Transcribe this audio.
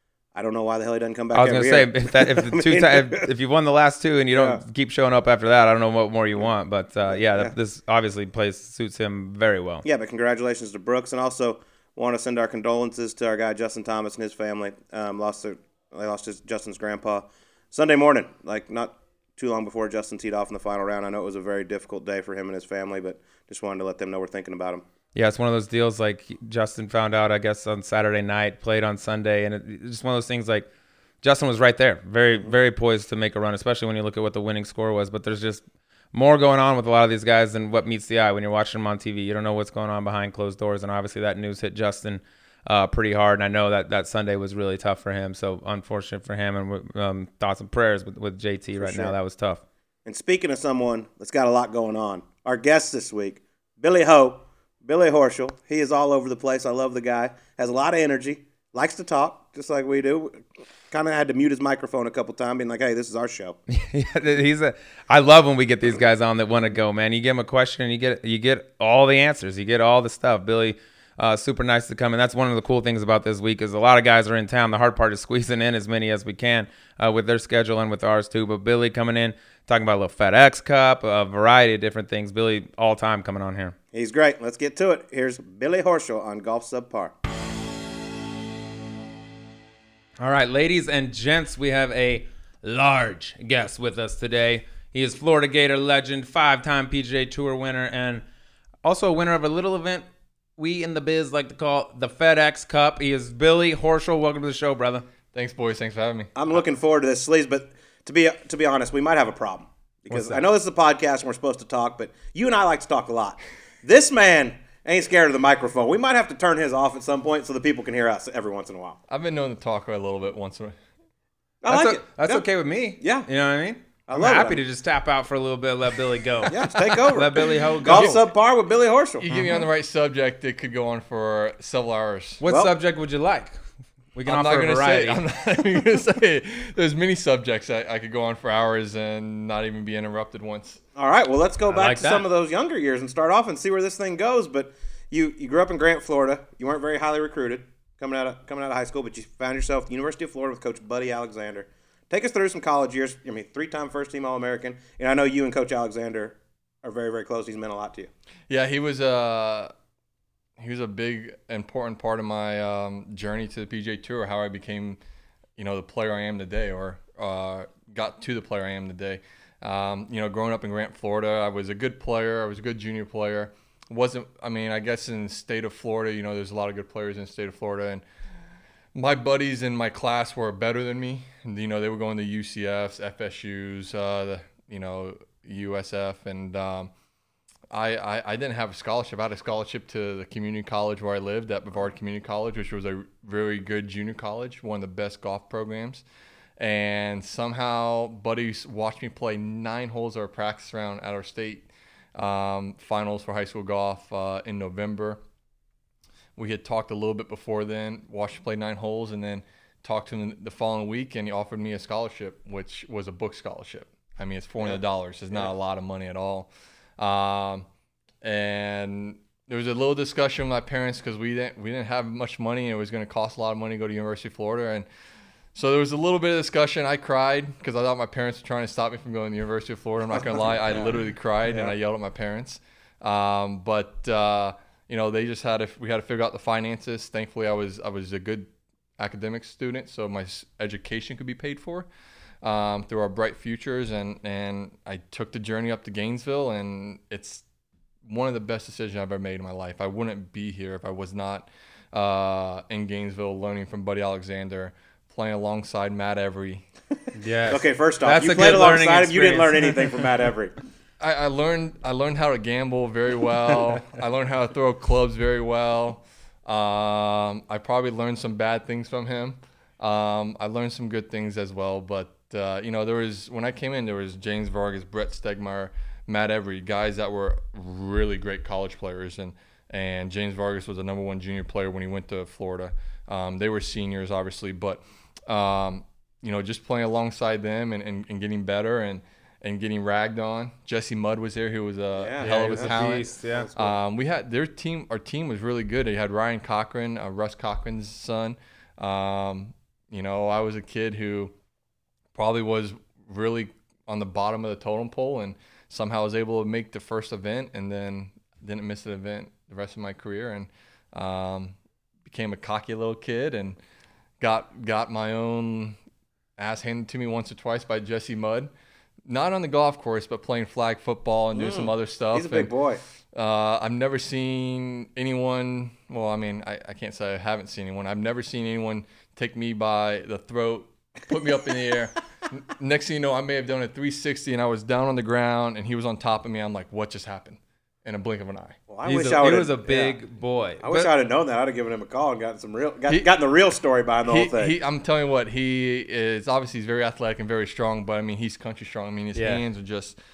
I don't know why the hell he doesn't come back. I was gonna say year. if that if the I two mean- if, if you won the last two and you don't Yeah. keep showing up after that, I don't know what more you want. But uh, yeah, Yeah. this obviously plays suits him very well. Yeah, but congratulations to Brooks, and also want to send our condolences to our guy Justin Thomas and his family. Um, lost their they lost his Justin's grandpa Sunday morning, like not too long before Justin teed off in the final round. I know it was a very difficult day for him and his family, but just wanted to let them know we're thinking about him. Yeah, it's one of those deals like Justin found out, I guess, on Saturday night, played on Sunday, and it, it's just one of those things like Justin was right there, very, very poised to make a run, especially when you look at what the winning score was. But there's just more going on with a lot of these guys than what meets the eye when you're watching them on TV. You don't know what's going on behind closed doors, and obviously that news hit Justin uh, pretty hard. And I know that that Sunday was really tough for him. So unfortunate for him, and um, thoughts and prayers with, with JT right sure. now. That was tough. And speaking of someone that's got a lot going on, our guest this week, Billy Ho, Billy Horschel. He is all over the place. I love the guy. Has a lot of energy. Likes to talk, just like we do. Kind of had to mute his microphone a couple times, being like, "Hey, this is our show." He's a. I love when we get these guys on that want to go, man. You give them a question and you get you get all the answers. You get all the stuff. Billy, uh, super nice to come, and that's one of the cool things about this week is a lot of guys are in town. The hard part is squeezing in as many as we can uh, with their schedule and with ours too. But Billy coming in, talking about a little FedEx Cup, a variety of different things. Billy, all time coming on here. He's great. Let's get to it. Here's Billy Horschel on Golf Subpar. All right, ladies and gents, we have a large guest with us today. He is Florida Gator legend, five time PGA Tour winner, and also a winner of a little event we in the biz like to call the FedEx Cup. He is Billy Horschel. Welcome to the show, brother. Thanks, boys. Thanks for having me. I'm looking forward to this, Sleaze, but to be to be honest, we might have a problem because I know this is a podcast and we're supposed to talk, but you and I like to talk a lot. This man ain't scared of the microphone. We might have to turn his off at some point so the people can hear us every once in a while. I've been known to talk a little bit once in a I That's, like o- it. that's Yeah. okay with me. Yeah. You know what I mean? I I'm love it. happy to just tap out for a little bit, let Billy go. Yeah, let's take over. Let Billy Ho go. Golf subpar with Billy Horschel. You get me on the right subject, it could go on for several hours. What Well- subject would you like? We can I'm not offer a gonna variety. say. I'm not even gonna say. it. There's many subjects I, I could go on for hours and not even be interrupted once. All right, well, let's go back like to that. some of those younger years and start off and see where this thing goes. But you you grew up in Grant, Florida. You weren't very highly recruited coming out of coming out of high school, but you found yourself at the University of Florida with Coach Buddy Alexander. Take us through some college years. I mean, three-time first-team All-American, and I know you and Coach Alexander are very, very close. He's meant a lot to you. Yeah, he was a he was a big important part of my um, journey to the PGA Tour. How I became, you know, the player I am today, or uh, got to the player I am today. Um, you know, growing up in Grant, Florida, I was a good player. I was a good junior player. wasn't I mean, I guess in the state of Florida, you know, there's a lot of good players in the state of Florida, and my buddies in my class were better than me. You know, they were going to UCFs, FSU's, uh, the, you know, USF, and um, I, I, I didn't have a scholarship. I had a scholarship to the community college where I lived at Brevard Community College, which was a very good junior college, one of the best golf programs. And somehow, buddies watched me play nine holes of a practice round at our state um, finals for high school golf uh, in November. We had talked a little bit before then, watched me play nine holes, and then talked to him the following week, and he offered me a scholarship, which was a book scholarship. I mean, it's four hundred dollars. It's not Yeah. a lot of money at all. Um, and there was a little discussion with my parents because we didn't we didn't have much money. and It was going to cost a lot of money to go to University of Florida, and so there was a little bit of discussion. I cried because I thought my parents were trying to stop me from going to the University of Florida. I'm not going to lie, I literally cried and I yelled at my parents. Um, but uh, you know, they just had to, we had to figure out the finances. Thankfully, I was I was a good academic student, so my education could be paid for um, through our Bright Futures, and and I took the journey up to Gainesville, and it's one of the best decisions I've ever made in my life. I wouldn't be here if I was not uh, in Gainesville learning from Buddy Alexander, playing alongside Matt Every. Yeah. Okay, first off, That's you a played good alongside him. You didn't learn anything from Matt Every. I, I learned I learned how to gamble very well. I learned how to throw clubs very well. Um, I probably learned some bad things from him. Um, I learned some good things as well. But uh, you know, there was when I came in, there was James Vargas, Brett Stegmaier, Matt Every, guys that were really great college players, and and James Vargas was the number one junior player when he went to Florida. Um, they were seniors, obviously, but um, you know, just playing alongside them and, and, and getting better and and getting ragged on. Jesse Mudd was there, who was a Yeah, hell yeah, of a talent. beast, yeah. Um, we had their team. Our team was really good. They had Ryan Cochran, uh, Russ Cochran's son. Um, you know, I was a kid who probably was really on the bottom of the totem pole, and somehow was able to make the first event, and then didn't miss an event the rest of my career, and um, became a cocky little kid, and got got my own ass handed to me once or twice by Jesse Mudd. Not on the golf course, but playing flag football and doing some other stuff. He's a big and- boy. uh, I've never seen anyone. Well, I mean, I, I can't say I haven't seen anyone. I've never seen anyone take me by the throat, put me up in the air. N- Next thing you know, I may have done a 360 and I was down on the ground and he was on top of me. I'm like, what just happened? In a blink of an eye. Well, I He's wish a- I he would. was a big boy. I wish But- I'd have known that. I'd have given him a call and gotten some real, got, He- gotten the real story behind the He, whole thing. he, I'm telling you what, he is obviously he's very athletic and very strong, but I mean, he's country strong. I mean, his Yeah. hands are just